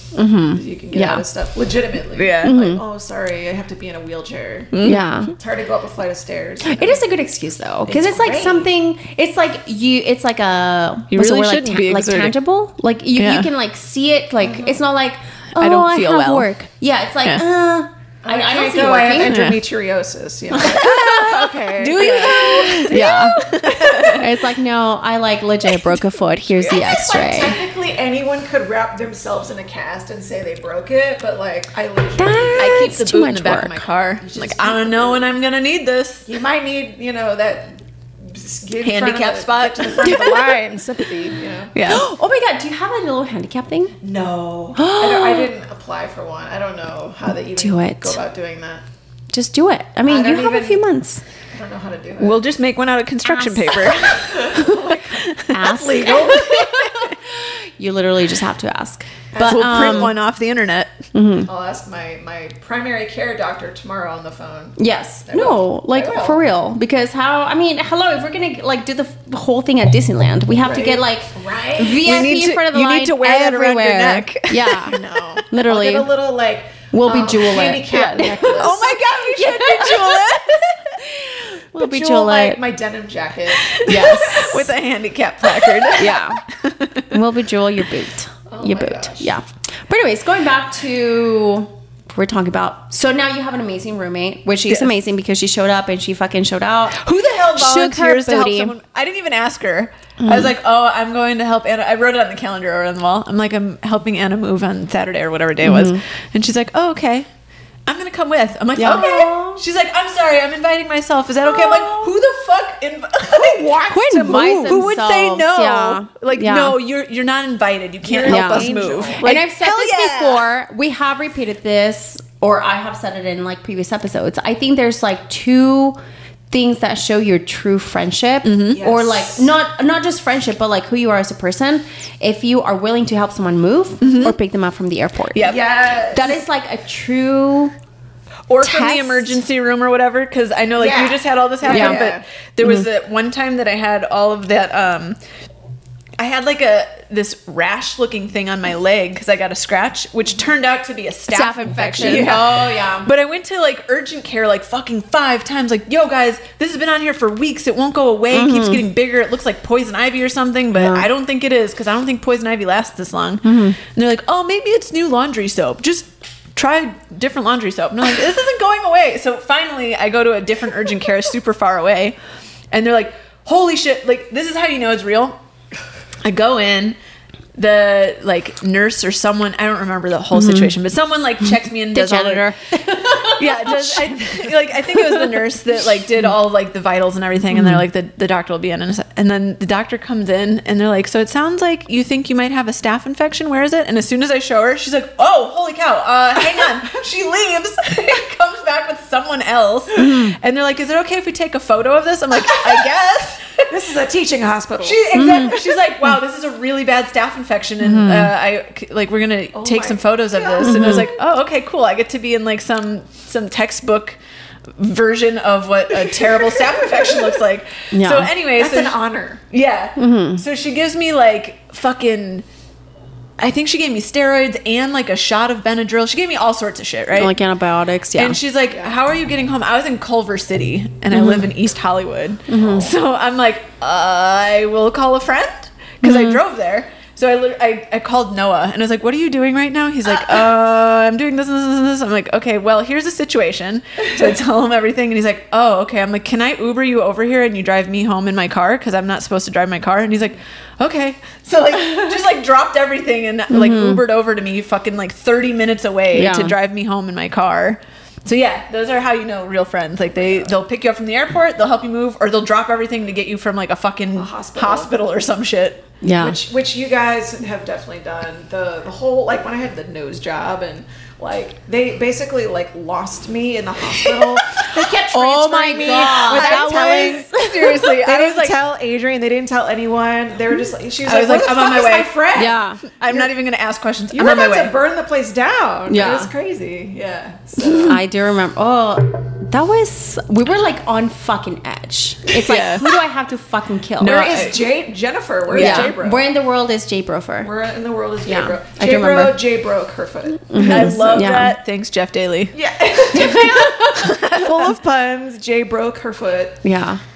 Mm-hmm. is You can get Yeah. out of stuff legitimately. Yeah. Mm-hmm. Like, oh, sorry, I have to be in a wheelchair. Mm-hmm. yeah. It's hard to go up a flight of stairs. It is a good excuse though, because It's it's, like something. It's like you. It's like a. You really shouldn't like, be like tangible. Like you, Yeah. you can like see it. Like it's not like oh, I I don't feel have well. work. Yeah, it's like Yeah. uh, I, I don't see go. I have endometriosis. You know? Okay. Do you? Yeah, it's like no, I like legit broke a foot. Here's the X-ray. technically anyone could wrap themselves in a cast and say they broke it, but like I legit, I keep That's the boot in the back work. of my car. Like I don't know when I'm gonna need this. you might need you know that get in front of Handicap the- spot. get to the front of the line sympathy. You know. Yeah. Oh my god, do you have a little handicap thing? No, I, don't, I didn't apply for one. I don't know how they even Do it. go about doing that. Just do it. I mean, I you don't have a few months. I don't know how to do it. We'll just make one out of construction paper. Ask. legal. You literally just have to ask. But we'll print um, one off the internet. I'll ask my my primary care doctor tomorrow on the phone. Yes. I no, will. like for real. Because how? I mean, hello. If we're gonna like do the f- whole thing at Disneyland, we have to get like Right. VIP We to- in front of the you need to wear that around your everywhere. neck. Yeah. No, Literally. I'll get a little like We'll be um, jewel it. handicap Yeah. necklace. Oh my god, we should be jewel We'll be Jewel jewel my, my denim jacket. Yes. with a handicap placard. yeah. We'll be jewel your boot. Oh your boot. gosh. Yeah. But anyways, going back to what we're talking about. So now you have an amazing roommate, which she's Yes. amazing because she showed up and she fucking showed out. Who the hell volunteers to help someone? I didn't even ask her. I was like, "Oh, I'm going to help Anna." I wrote it on the calendar or on the wall. I'm like, "I'm helping Anna move on Saturday or whatever day it was," mm-hmm. and she's like, "Oh, okay." I'm gonna come with. I'm like, Yeah. okay. She's like, I'm sorry, I'm inviting myself. Is that okay? I'm like, who the fuck? Inv- who wants Who to move? Who would say no? Yeah. Like, Yeah. no, you're you're not invited. You can't You're help us move. And Like, and I've said this before. We have repeated this, or I have said it in like previous episodes. I think there's like two things that show your true friendship Mm-hmm. or like not not just friendship but like who you are as a person if you are willing to help someone move Mm-hmm. or pick them up from the airport Yep. Yes. that is like a true or from the emergency room or whatever because i know like Yeah. you just had all this happen Yeah. but there was that one time that i had all of that um I had like a this rash looking thing on my leg because I got a scratch, which turned out to be a staph, Staph infection. infection. Oh, yeah. But I went to like urgent care like fucking five times. Like, yo guys, this has been on here for weeks. It won't go away. It keeps getting bigger. It looks like poison ivy or something, but Mm-hmm. Yeah. I don't think it is because I don't think poison ivy lasts this long. Mm-hmm. And they're like, oh, maybe it's new laundry soap. Just try different laundry soap. And I'm like, this isn't going away. So finally, I go to a different urgent care super far away, and they're like, holy shit! Like, this is how you know it's real. I go in. The like nurse or someone I don't remember the whole mm-hmm. situation, but someone like checks me and The does all the- janitor. yeah, does, I, like I think it was the nurse that like did all like the vitals and everything, and they're mm-hmm. like the, the doctor will be in, and, and then the doctor comes in and they're like, so it sounds like you think you might have a staph infection. Where is it? And as soon as I show her, she's like, oh, holy cow! Uh, hang on. she leaves, comes back with someone else, mm-hmm. and they're like, is it okay if we take a photo of this? I'm like, I guess. This is a teaching hospital. She exactly. Mm-hmm. She's like, "Wow, this is a really bad staph infection, and mm-hmm. uh, I like we're gonna oh take some photos of this." And I was mm-hmm. like, "Oh, okay, cool. I get to be in like some some textbook version of what a terrible staph infection looks like." Yeah. So anyway, That's so an she- honor. yeah. So she gives me like fucking. I think she gave me steroids and like a shot of Benadryl. She gave me all sorts of shit, right? like antibiotics. Yeah. And she's like, "How are you getting home?" I was in Culver City, and I live mm-hmm. in East Hollywood. Mm-hmm. So I'm like, I will call a friend because I mm-hmm. drove there. So I, I I called Noah and I was like, "What are you doing right now?" He's like, "Uh, I'm doing this and this and this." I'm like, "Okay, well, here's the situation." So I tell him everything, and he's like, "Oh, okay." I'm like, "Can I Uber you over here and you drive me home in my car because I'm not supposed to drive my car?" And he's like, "Okay." So like, just like dropped everything and like Ubered over to me, fucking like 30 minutes away Yeah. to drive me home in my car. So yeah, those are how you know real friends. Like they they'll pick you up from the airport, they'll help you move, or they'll drop everything to get you from like a fucking hospital. hospital. or some shit. yeah. which which you guys have definitely done the the whole like when I had the nose job and like they basically like lost me in the hospital. they kept Oh my me God, without that telling. Seriously, They I didn't was like, tell Adrian. They didn't tell anyone. They were just like she was I like, was "Where like, I'm on fuck my is way." My friend. yeah. I'm not even gonna ask questions. You I'm were on my about way. to burn the place down. Yeah. it was crazy. Yeah. So. I do remember. Oh, that was. We were like on fucking edge. It's like, Yeah. who do I have to fucking kill? Where No, is I- Jay Jennifer? Where's yeah. J Bro? Where in the world is Jay Brofer? Where in the world is Jay Yeah, Bro? I do J Bro, remember. J Bro, Kerfoot. I love Yeah. that. Thanks, Jeff Daly. Yeah. Full of puns. Jay broke her foot. Yeah.